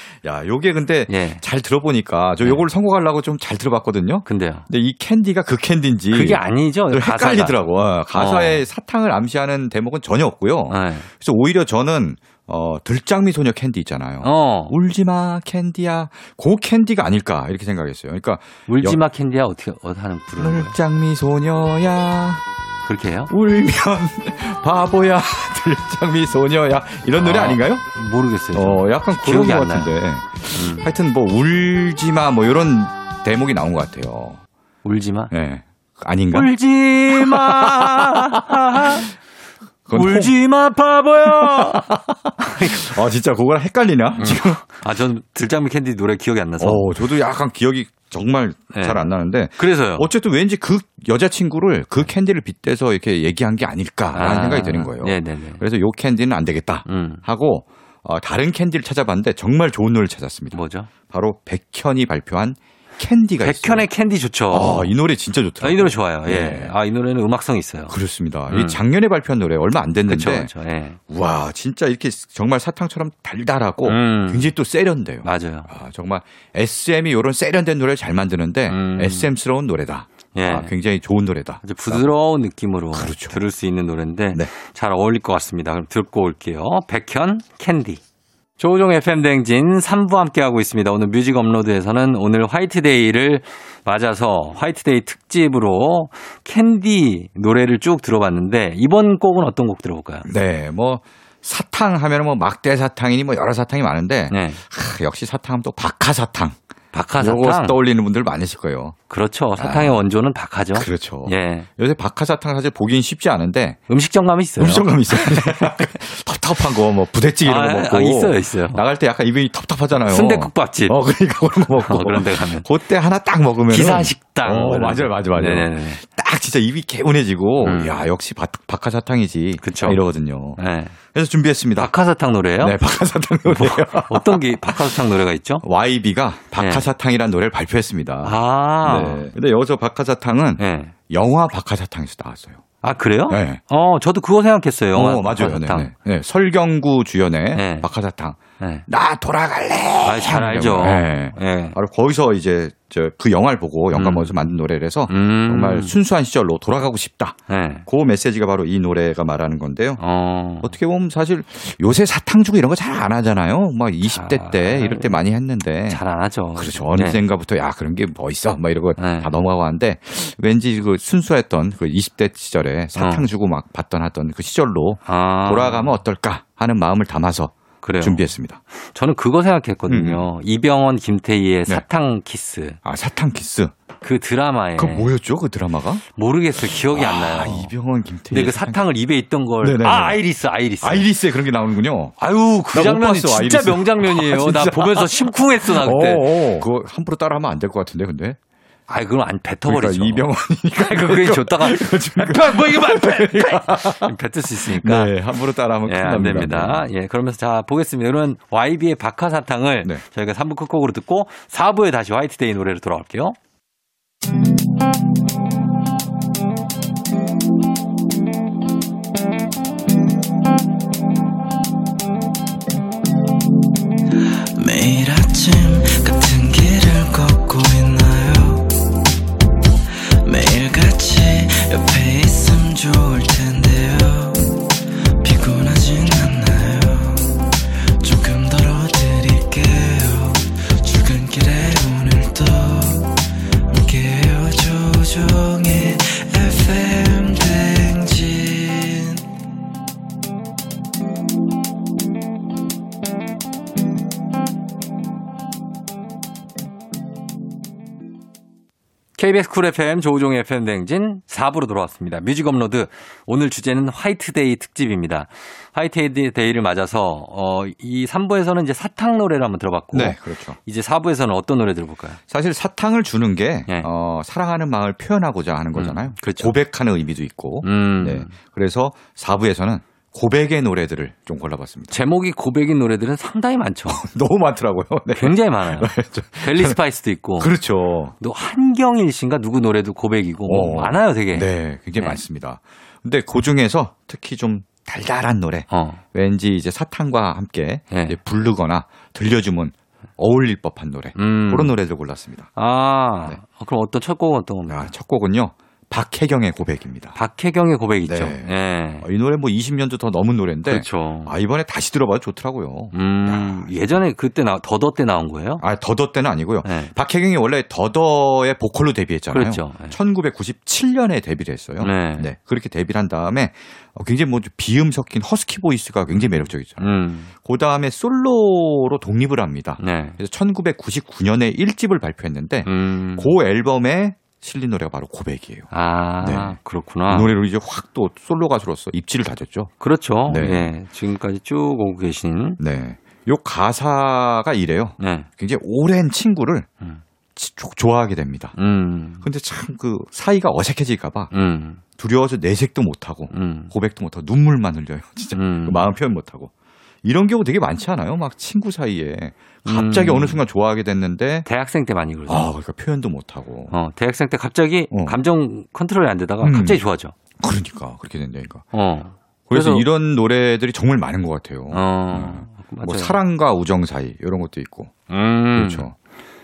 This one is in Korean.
야, 요게 근데 예. 네. 잘 들어보니까 저 요걸 선곡하려고 좀 잘 들어봤거든요. 근데요. 근데 이 캔디가 그 캔디인지 그게 아니죠. 늘 가사가. 헷갈리더라고. 어, 가사에 사탕을 암시하는 대목은 전혀 없고요. 네. 그래서 오히려 저는 어, 들장미 소녀 캔디 있잖아요. 어. 울지 마 캔디야. 고 캔디가 아닐까 이렇게 생각했어요. 그러니까 울지마 캔디야 어떻게 어 하는 음. 부르는 거예요? 들장미 소녀야. 그렇게 해요? 울면 바보야 들장미 소녀야 이런 노래 아, 아닌가요? 모르겠어요. 저는. 어 약간 그런 기억이 것 안 나요. 같은데 음. 하여튼 뭐 울지마 뭐 이런 대목이 나온 것 같아요. 네. 울지마. 예 아닌가? 울지마. 그건 울지 마 바보야. 홍- 아 진짜 그거랑 헷갈리냐? 지금. 아 전 들장미 캔디 노래 기억이 안 나서. 어, 저도 약간 기억이 정말 네. 잘 안 나는데 그래서요. 어쨌든 왠지 그 여자친구를 그 캔디를 빗대서 이렇게 얘기한 게 아닐까라는 네. 아, 생각이 드는 거예요. 네네네. 그래서 요 캔디는 안 되겠다 음 하고 어, 다른 캔디를 찾아봤는데 정말 좋은 노래를 찾았습니다. 뭐죠? 바로 백현이 발표한 캔디가 있어요. 백현의 캔디 좋죠. 네, 아, 이 노래 진짜 아, 좋더라고요. 이 노래 좋아요. 예. 예. 아, 이 노래는 음악성 이 있어요. 그렇습니다. 음. 이 작년에 발표한 노래 얼마 안 됐는데 그렇죠. 그렇죠. 예. 와 진짜 이렇게 정말 사탕처럼 달달하고 음. 굉장히 또 세련돼요. 맞아요. 아, 정말 SM이 이런 세련된 노래를 잘 만드는데 음. SM스러운 노래다. 예. 아, 굉장히 좋은 노래다. 아주 부드러운 느낌으로 그렇죠. 들을 수 있는 노래인데 네. 잘 어울릴 것 같습니다. 그럼 듣고 올게요. 백현 캔디. 조우종 FM 댕진 3부 함께하고 있습니다. 오늘 뮤직 업로드에서는 오늘 화이트데이를 맞아서 화이트데이 특집으로 캔디 노래를 쭉 들어봤는데 이번 곡은 어떤 곡 들어볼까요? 네, 뭐 사탕 하면 뭐 막대 사탕이니 뭐 여러 사탕이 많은데 네. 하, 역시 사탕하면 또 박하사탕. 요거 박하사탕. 떠올리는 분들 많으실 거예요. 그렇죠. 사탕의 원조는 박하죠. 그렇죠. 예. 요새 박하사탕 사실 보긴 쉽지 않은데 음식점 가면 있어요. 음식점감 있어요. 텁텁한 거 뭐 부대찌개 이런 아, 거 먹고 아, 있어요, 있어요. 나갈 때 약간 입이 텁텁하잖아요. 순대국밥집. 어, 그러니까 그런 거 먹고. 어, 그런 데 가면. 그때 하나 딱 먹으면. 기사식당. 어, 뭐 이런 맞아요, 거. 맞아요, 맞아요. 네네네. 딱 진짜 입이 개운해지고, 음. 야 역시 바, 박하사탕이지. 그쵸. 이러거든요. 네. 그래서 준비했습니다. 박하사탕 노래예요? 뭐. 네, 박하사탕 노래요. 어떤 게 박하사탕 노래가 있죠? YB가 박하사탕이라는 노래를 발표했습니다. 아, 네. 근데 여기서 박하사탕은 네. 영화 박하사탕에서 나왔어요. 아 그래요? 네. 어, 저도 그거 생각했어요. 영화 어, 맞아요. 박하사탕. 네, 네. 네, 설경구 주연의 네. 박하사탕. 네. 나 돌아갈래. 아, 잘 알죠. 네. 네. 바로 거기서 이제 저 그 영화를 보고 영감원에서 만든 노래를 해서 음. 정말 순수한 시절로 돌아가고 싶다. 네. 그 메시지가 바로 이 노래가 말하는 건데요. 어, 어떻게 보면 사실 요새 사탕 주고 이런 거 잘 안 하잖아요. 막 20대 때 이럴 때 많이 했는데. 잘 안 하죠. 그렇죠. 네. 언젠가부터 야 그런 게뭐 멋있어 막 이러고 네. 다 넘어가고 하는데 왠지 그 순수했던 그 20대 시절에 사탕 어. 주고 막 받던 하던 그 시절로 아, 돌아가면 어떨까 하는 마음을 담아서 그래요. 준비했습니다. 음, 저는 그거 생각했거든요. 이병헌 김태희의 네. 사탕 키스. 아 사탕 키스. 그 드라마에 그거 뭐였죠 그 드라마가? 모르겠어요. 기억이 안 아, 나요. 이병헌 김태희. 근데 그 사탕을 입에 있던 걸. 네네네. 아, 아이리스, 아이리스. 아이리스에 그런 게 나오는군요. 아유, 그 나못 장면이 봤어, 진짜 아이리스. 명장면이에요. 아, 진짜? 나 보면서 심쿵했어, 나 아, 그때. 그거 함부로 따라하면 안 될 것 같은데 근데. 아이, 그럼 안 그러니까 뱉어버리죠. 이병헌이니까 그게 줬다가 아, 뭐 이거 봐, 뱉- 뱉을 수 있으니까. 네, 함부로 따라하면 예, 큰일 안 납니다. 됩니다. 예, 그러면서 자, 보겠습니다. 이런 YB의 박하사탕을 네. 저희가 3부 끝곡으로 듣고 4부에 다시 화이트데이 노래로 돌아올게요. 매일 아침 같은 길을 걷고 있나요 매일 같이 옆에 있음 좋을 텐데요 피곤하진 않나요 조금 덜어드릴게요 출근길에 오늘도 함께해요 조종의 FM 댕진 KBS 쿨 FM 조우종 FM 댕진 4부로 돌아왔습니다. 뮤직 업로드 오늘 주제는 화이트데이 특집입니다. 화이트데이를 맞아서 어, 이 3부에서는 이제 사탕 노래를 한번 들어봤고 네, 그렇죠. 이제 4부에서는 어떤 노래 들어볼까요? 사실 사탕을 주는 게 예. 어, 사랑하는 마음을 표현하고자 하는 거잖아요. 그렇죠. 고백하는 의미도 있고. 음. 네. 그래서 4부에서는 고백의 노래들을 좀 골라봤습니다. 제목이 고백인 노래들은 상당히 많죠. 너무 많더라고요. 네. 굉장히 많아요. 벨리 스파이스도 있고 그렇죠. 또 한경일 씨인가 누구 노래도 고백이고 뭐 어. 많아요 되게. 네, 굉장히 네. 많습니다. 근데 그 중에서 특히 좀 달달한 노래, 어. 왠지 이제 사탕과 함께 네. 이제 부르거나 들려주면 어울릴 법한 노래 음. 그런 노래들 골랐습니다. 아 네. 어, 그럼 어떤 첫 곡은 어떤 겁니까? 아, 첫 곡은요 박혜경의 고백입니다. 박혜경의 고백 있죠. 아. 네. 예. 어, 이 노래 뭐 20년도 더 넘은 노래인데 그렇죠. 아, 이번에 다시 들어봐도 좋더라고요. 음, 예전에 그때 나, 더더 때 나온 거예요? 아 더더 때는 아니고요. 네. 박혜경이 원래 더더의 보컬로 데뷔했잖아요. 그렇죠. 네. 1997년에 데뷔를 했어요. 네. 그렇게 데뷔를 한 다음에 어, 굉장히 뭐좀 비음 섞인 허스키 보이스가 굉장히 매력적이죠. 음, 그 다음에 솔로로 독립을 합니다. 네. 그래서 1999년에 1집을 발표했는데 음, 그 앨범에 실린 노래가 바로 고백이에요. 아, 네. 그렇구나. 이 노래로 이제 확 또 솔로 가수로서 입지를 다졌죠. 그렇죠. 네. 예. 지금까지 쭉 오고 계신. 네. 요 가사가 이래요. 네. 굉장히 오랜 친구를 음. 치- 조- 좋아하게 됩니다. 음. 근데 참 그 사이가 어색해질까봐 음. 두려워서 내색도 못하고 음. 고백도 못하고 눈물만 흘려요. 진짜 음. 그 마음 표현 못하고. 이런 경우 되게 많지 않아요? 막 친구 사이에 갑자기 음. 어느 순간 좋아하게 됐는데 대학생 때 많이 그러죠. 아, 그러니까 표현도 못하고. 어, 대학생 때 갑자기 어. 감정 컨트롤이 안 되다가 음. 갑자기 좋아져. 그러니까 그렇게 된다니까. 어. 그래서, 그래서- 이런 노래들이 정말 많은 것 같아요. 어. 맞아요. 뭐 사랑과 우정 사이 이런 것도 있고. 음. 그렇죠.